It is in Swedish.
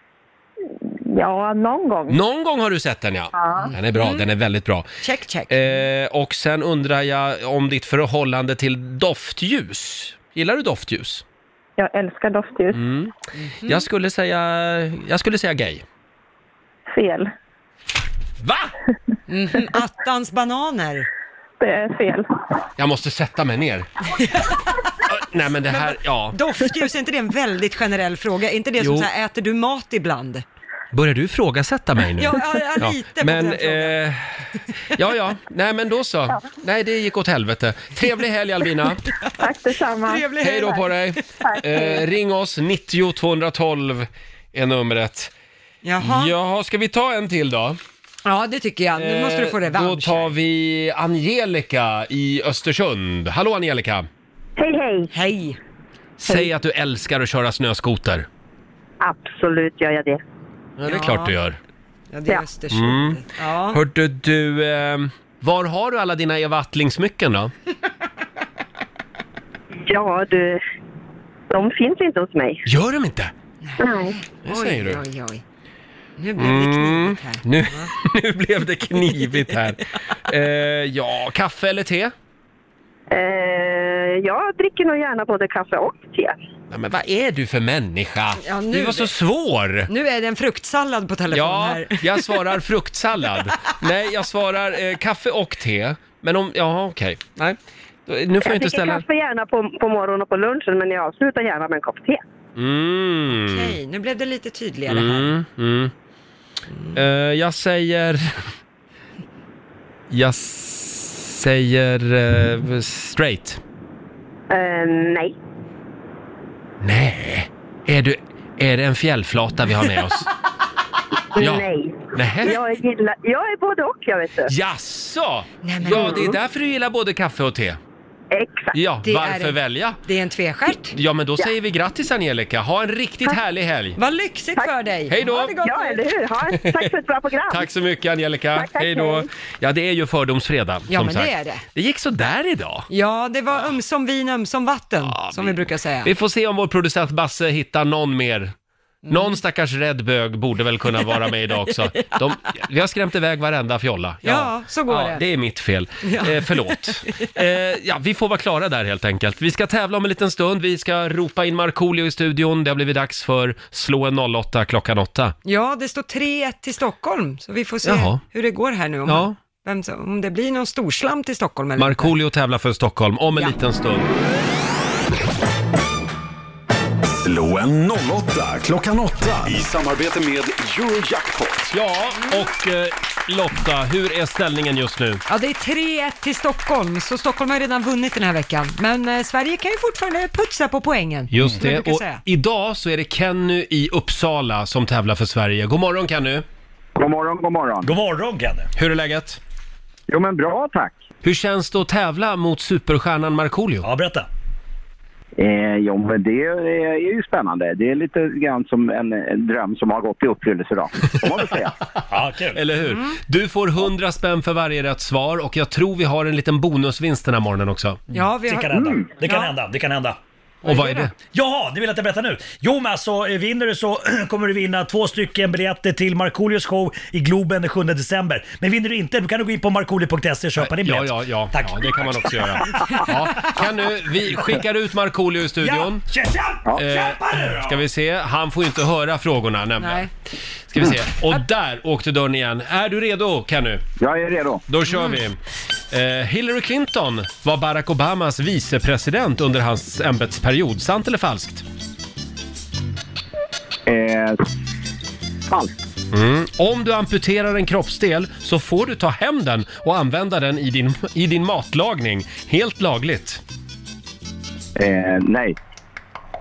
Ja, någon Mm. gång. Någon gång har du sett den ja. Ja. Den är bra, Mm. den är väldigt bra. Check, check. Eh, och sen undrar jag om ditt förhållande till doftljus. Gillar du doftljus? Jag älskar doftljus. Mm. Jag skulle säga, jag skulle säga gay. Fel. Va? Mhm, attans bananer. Det är fel. Jag måste sätta mig ner. Nej men det här, ja. Doftljus, är inte det en väldigt generell fråga? Är inte det som Jo. så här, äter du mat ibland? Börjar du ifrågasätta mig nu? Ja, ja, ja, lite på Men, den eh, ja, ja. Nej, men då så. Nej, det gick åt helvete. Trevlig helg, Albina. Tack detsamma. Trevlig helg. Hej då på dig. Eh, ring oss, 90 212 är numret. Jaha. Jaha, ska vi ta en till då? Ja, det tycker jag. Nu måste du få Eh, Då revansch. tar vi Angelica i Östersund. Hallå Angelica! Hej, hej! Hej! Säg att du älskar att köra snöskoter. Absolut gör jag det. Ja, det är klart du gör. Ja, det är Östersund. Mm. Ja. Hörde du, eh, var har du alla dina Eva Attling-smycken då? Ja, du. De finns inte hos mig. Gör de inte? Nej. Det säger du. Oj, oj. Nu blev det Mm, knivigt här. nu, nu blev det knivigt här. Eh, ja, kaffe eller te? Eh, jag dricker nog gärna både kaffe och te. Nej, men vad är du för människa? Ja, nu- du var så svår! Nu är det en fruktsallad på telefon Ja, här. jag svarar fruktsallad. Nej, jag svarar eh, kaffe och te. Men om, ja okej. Nej, Då- nu får jag inte dricker ställa... kaffe gärna på, på morgonen och på lunchen, men jag avslutar gärna med en kopp te. Mm. Okej, nu blev det lite tydligare här. Mm, mm. Eh, jag säger... Jag s- säger eh, straight. Eh, nej. Nej, är, du, är det en fjällflata vi har med oss? Ja. Nej. Nähä. Jag, gillar, jag är både och, jag vet du. Jaså? Nej, men- Ja, det är därför du gillar både kaffe och te. Exakt. Ja, Det är varför en- välja? Det är en tvestjärt. Ja, men då säger vi grattis Angelica. Ha en riktigt härlig helg. Vad lyxigt för dig! Hej då. Ha det gott. Ja, eller hur? Ha, tack för ett bra program. Tack så mycket Angelica. tack, Hej då. hej. Ja, det är ju fördomsfredag Ja, som men det sagt. är det. Det gick så där idag. Ja, det var ömsom vin, ömsom vatten, som vi brukar säga. Vi får se om vår producent Basse hittar någon mer. Mm. Någon stackars rädd bög borde väl kunna vara med idag också. De, vi har skrämt iväg varenda fjolla. Ja, så går det. Det är mitt fel. Ja. Eh, förlåt. Eh, ja, vi får vara klara där helt enkelt. Vi ska tävla om en liten stund. Vi ska ropa in Markoolio i studion. Det har blivit dags för Slå en 08 klockan 8. Ja, det står 3-1 till Stockholm, så vi får se Jaha. hur det går här nu. Om, Ja. vem, som- om det blir någon storslam till Stockholm eller Markoolio tävlar för Stockholm om en Ja. liten stund. Slå en 08 klockan 8 i samarbete med Eurojackpot. Ja, och eh, Lotta, hur är ställningen just nu? Ja, det är 3-1 till Stockholm, så Stockholm har ju redan vunnit den här veckan. Men eh, Sverige kan ju fortfarande putsa på poängen. Just som Mm. jag det, brukar och säga. idag så är det Kenny i Uppsala som tävlar för Sverige. God morgon Kenny! God morgon, god morgon. God morgon Kenny! Hur är läget? Jo men bra tack. Hur känns det att tävla mot superstjärnan Markoolio? Ja, berätta. Eh, jo men det är, är ju spännande. Det är lite grann som en, en dröm som har gått i uppfyllelse idag. får man väl säga. Ja, kul. Eller hur? Mm. Du får 100 spänn för varje rätt svar och jag tror vi har en liten bonusvinst den här morgonen också. Ja, vi Det har... kan hända. Det kan Ja. hända. Det kan hända. Och vad är det? Jaha, det vill jag att jag berättar nu. Jo men alltså, eh, vinner du så kommer du vinna två stycken biljetter till Markoolios show i Globen den 7 december. Men vinner du inte, då kan du gå in på markoolio.se och köpa din Ja, biljett. ja, ja, Tack. ja, det kan man också göra. Ja. Kenny, vi skickar ut Markoolio i studion. Ja, tja, tja! Kämpa nu då! Eh, Ska vi se, han får ju inte höra frågorna nämligen. Nej. Ska vi se, och där åkte dörren igen. Är du redo Kenny? Jag är redo. Då kör vi. Eh, Hillary Clinton var Barack Obamas vicepresident under hans ämbetsperiod. Sant eller falskt? Eh, falskt. Mm. Om du amputerar en kroppsdel så får du ta hem den och använda den i din, i din matlagning. Helt lagligt. Eh, nej.